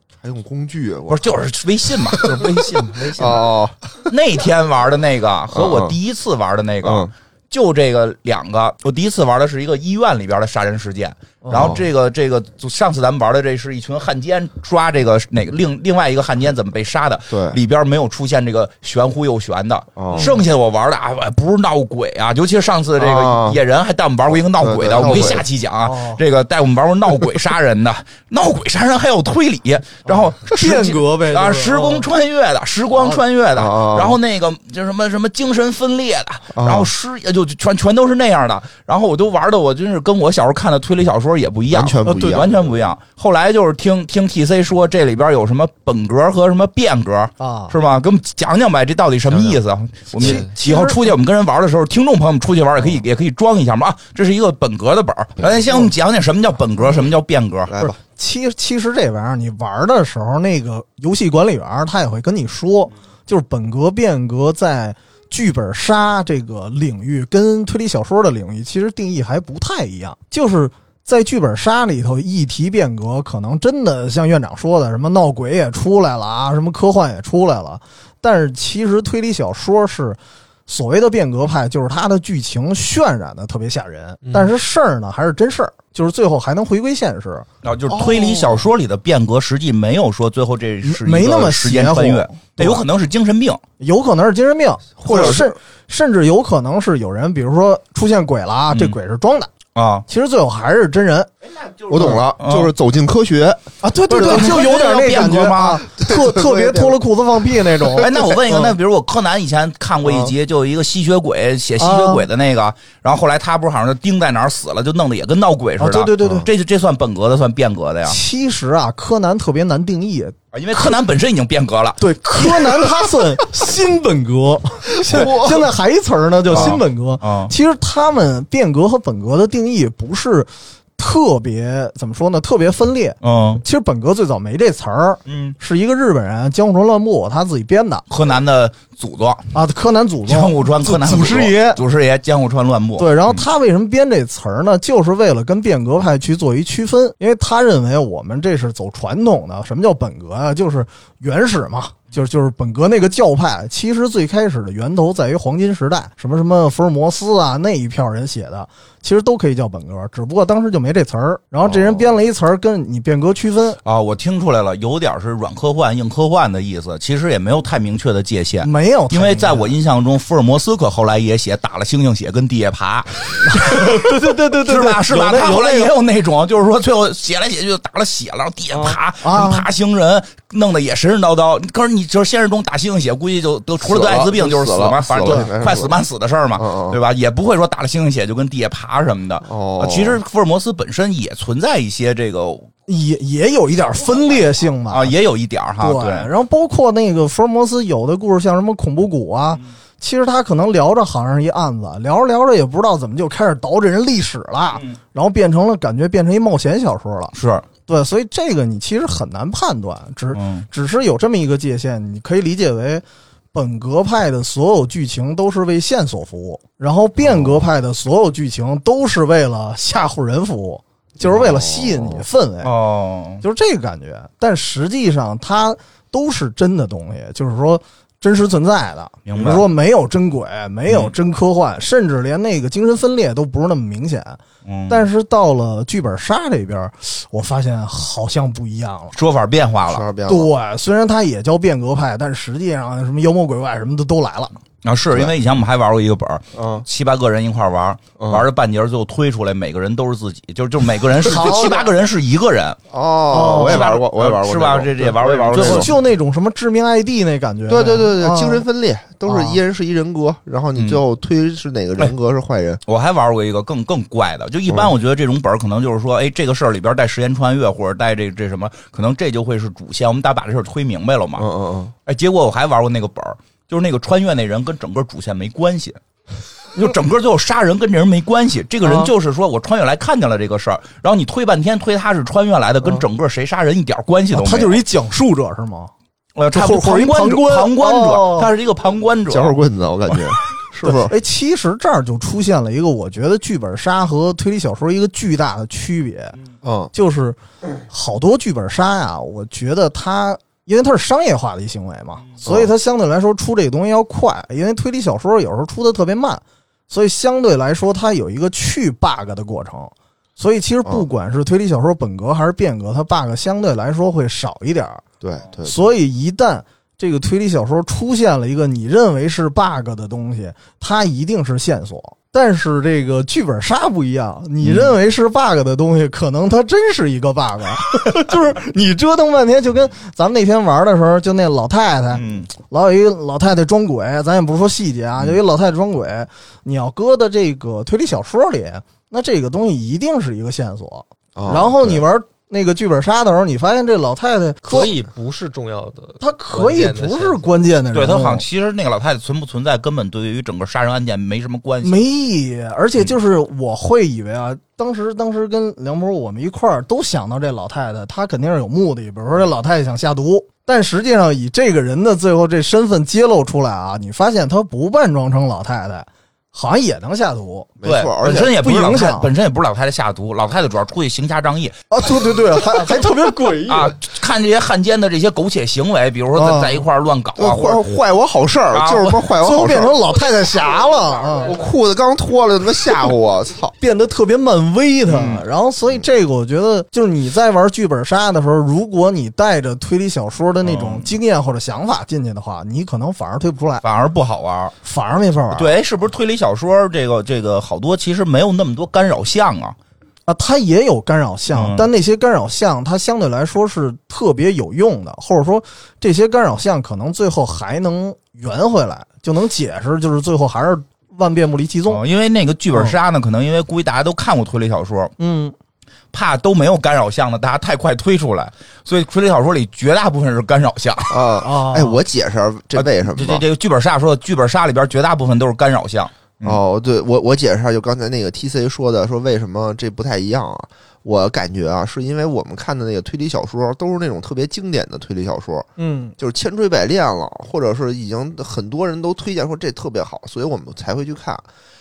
还用工具，我不是就是微信嘛，就是微信，微 信。啊哦，那天玩的那个和嗯我嗯第一次玩的那个嗯，就这个两个，我第一次玩的是一个医院里边的杀人事件，然哦后这个这个就上次咱们玩的这是一群汉奸抓这个哪个另另外一个汉奸怎么被杀的，对里边没有出现这个玄乎又玄的，哦剩下我玩的啊不是闹鬼啊，尤其是上次这啊个野人还带我们玩过一个闹鬼对对的，我们可以闹鬼下期讲啊哦，这个带我们玩过闹鬼杀人的， 闹鬼杀人还有推理，然哦后时间变革呗啊，就是时空穿越的，时光穿越的，啊啊然后那个就什么什么精神分裂的，啊然后失就就全全都是那样的，然后我都玩的我真是跟我小时候看的推理小说也不一样，完全不一样呃对完全不一样。后来就是听听 TC 说这里边有什么本格和什么变格。啊，是吧？给我们讲讲呗，这到底什么意思？我其们以后出去，我们跟人玩的时候，听众朋友们出去玩也可以，也可以装一下嘛。啊，这是一个本格的本儿，来先给我们讲讲什么叫本格，什么叫变格。来吧，其其实这玩意儿你玩的时候，那个游戏管理员他也会跟你说，就是本格变革在剧本杀这个领域跟推理小说的领域其实定义还不太一样，就是。在剧本杀里头，议题变革可能真的像院长说的，什么闹鬼也出来了啊，什么科幻也出来了。但是其实推理小说是所谓的变革派，就是它的剧情渲染的特别吓人，嗯但是事儿呢还是真事儿，就是最后还能回归现实。啊，就是推理小说里的变革，实际没有说最后这是一没那个么时间邪乎穿越，对有可能是精神病。有可能是精神病，或者者是甚甚至有可能是有人，比如说出现鬼了啊，嗯这鬼是装的，啊，其实最后还是真人我懂了，嗯就是走进科学，啊，对对不是就有点那感觉变革吗啊，特特别脱了裤子放屁那种。哎，那我 问一个，嗯那比如我柯南以前看过一集，就有一个吸血鬼写吸血鬼的那个，然后后来他不是好像就钉在哪儿死了，就弄得也跟闹鬼似啊，的。嗯对对对对，这就这算本格的，算变革的呀？其实啊，柯南特别难定义，啊因为柯南本身已经变革了。 对，柯南他算 新本格，现现在还一词儿呢，叫新本格。啊其实他们变革和本格的定义不是特别怎么说呢，特别分裂。嗯其实本格最早没这词儿，嗯，是一个日本人江户川乱步他自己编的柯南的祖宗啊，柯南祖江宗。户川柯南的祖师爷祖师爷嗯江户川乱步。对，然后他为什么编这词儿呢？就是为了跟变革派去做一区分，因为他认为我们这是走传统的。什么叫本格啊？就是原始嘛，就是就是本格那个教派。其实最开始的源头在于黄金时代，什么什么福尔摩斯啊那一票人写的，其实都可以叫本格，只不过当时就没这词儿。然后这哦人编了一词儿跟你变革区分，啊，我听出来了，有点是软科幻、硬科幻的意思，其实也没有太明确的界限。没有太明显，因为在我印象中，福尔摩斯可后来也写打了猩猩血跟地下爬， 对对对对对，是吧？对是吧？有那他后有来那也有那种，就是说最后写来写去就打了血了，然后地下爬，啊爬行人，弄得也神神叨叨。可是你就是现实中打猩猩血，估计就都除了得艾滋病就是死了嘛，死反了正死了应该就是快死慢死的事儿嗯嘛嗯，对吧？也不会说打了猩猩血就跟地下爬什么的。啊哦其实福尔摩斯本身也存在一些这个也也有一点分裂性吧啊，也有一点儿哈，对，然后包括那个福尔摩斯有的故事，像什么恐怖谷啊，嗯其实他可能聊着好像是一案子，聊着聊着也不知道怎么就开始倒这人历史了，嗯然后变成了感觉变成一冒险小说了。是，对，所以这个你其实很难判断，只嗯。只是有这么一个界限，你可以理解为。本格派的所有剧情都是为线索服务，然后变革派的所有剧情都是为了吓唬人服务。就是为了吸引你氛围，哦，就是这个感觉。但实际上它都是真的东西，就是说真实存在的。比明白如说没有真鬼，没有嗯真科幻，甚至连那个精神分裂都不是那么明显。嗯但是到了剧本杀这边，我发现好像不一样了。说法变化说了话变了，对，虽然它也叫变革派，但实际上什么妖魔鬼怪什么的都来了。啊，是因为以前我们还玩过一个本儿，嗯，七八个人一块儿玩，嗯玩到半截儿最后推出来，每个人都是自己，就是就是每个人是好七八个人是一个人，哦，我也玩过，我也玩过是种，吧这这也玩过对玩过对这就种就那种什么致命 ID 那感觉，对对对啊对，精神分裂都是一人是一人格，然后你最后推是哪个人格是坏人，我还玩过一个更更怪的，就一般嗯我觉得这种本儿可能就是说，哎，这个事儿里边带时间穿越或者带这这什么，可能这就会是主线，我们大家把这事儿推明白了嘛。嗯嗯哎，结果我还玩过那个本儿，就是那个穿越那人跟整个主线没关系，就整个最后杀人跟这人没关系。这个人嗯啊就是说我穿越来看见了这个事儿，然后你推半天推他是穿越来的，嗯跟整个谁杀人一点关哦系都啊没有。他就是一讲述者是吗？呃，他或或者旁一观者旁观旁观者哦，他是一个旁观嗯，者。嚼会棍子，我感觉是不是？哎，其实这儿就出现了一个我觉得剧本杀和推理小说一个巨大的区别，哦嗯就是好多剧本杀呀、我觉得它因为它是商业化的一行为嘛，所以它相对来说出这个东西要快，因为推理小说有时候出的特别慢，所以相对来说它有一个去 bug 的过程。所以其实不嗯管是推理小说本格还是变革，它 bug 相对来说会少一点儿。嗯对对，所以一旦这个推理小说出现了一个你认为是 bug 的东西，它一定是线索。但是这个剧本杀不一样，你认为是 bug 的东西，可能它真是一个 bug，就是 你折腾半天，就跟咱们那天玩的时候，就那老太太，嗯，老有一个老太太装鬼，咱也不是说细节啊，嗯有一老太太装鬼，你要搁到这个推理小说里，那这个东西一定是一个线索。啊然后你对玩那个剧本杀的时候，你发现这老太太可以不是重要的，他可以不是关键的人物，对他好像其实那个老太太存不存在，根本对于整个杀人案件没什么关系。没意义。而且就是我会以为啊，当时当时跟梁博我们一块儿都想到这老太太，她肯定是有目的，比如说这老太太想下毒。但实际上，以这个人的最后这身份揭露出来啊，你发现她不扮装成老太太，好像也能下毒没对错，，而本且身也是不老影太响本身也不是老太太下毒，老太太主要出去行侠仗义啊！对对对，还还特别诡嗯异啊，看这些汉奸的这些苟且行为，比如说在啊在一块儿乱搞对啊，或者坏坏我好事儿啊，就是他妈坏我最后好事变成儿。老太太侠了 啊！我裤子刚脱了，他妈吓唬我，操！变得特别漫威的。嗯然后，所以这个我觉得，就是你在玩剧本杀的时候，如果你带着推理小说的那种嗯经验或者想法进去的话，你可能反而推不出来，反而不好玩儿。反而没法玩。对，哎是不是推理小说这个这个好多其实没有那么多干扰项啊？啊，它也有干扰项，嗯但那些干扰项它相对来说是特别有用的，或者说这些干扰项可能最后还能圆回来，就能解释，就是最后还是万变不离其宗。哦，因为那个剧本杀呢，可能因为估计大家都看过推理小说，嗯，怕都没有干扰项的，大家太快推出来，所以推理小说里绝大部分是干扰项。啊啊哎，我解释这为什这么这吧。这个剧本杀说的，剧本杀里边绝大部分都是干扰项。嗯哦，对我我解释一下，就刚才那个 T C 说的，说为什么这不太一样啊？我感觉啊，是因为我们看的那个推理小说都是那种特别经典的推理小说，嗯，就是千锤百炼了，或者是已经很多人都推荐说这特别好，所以我们才会去看。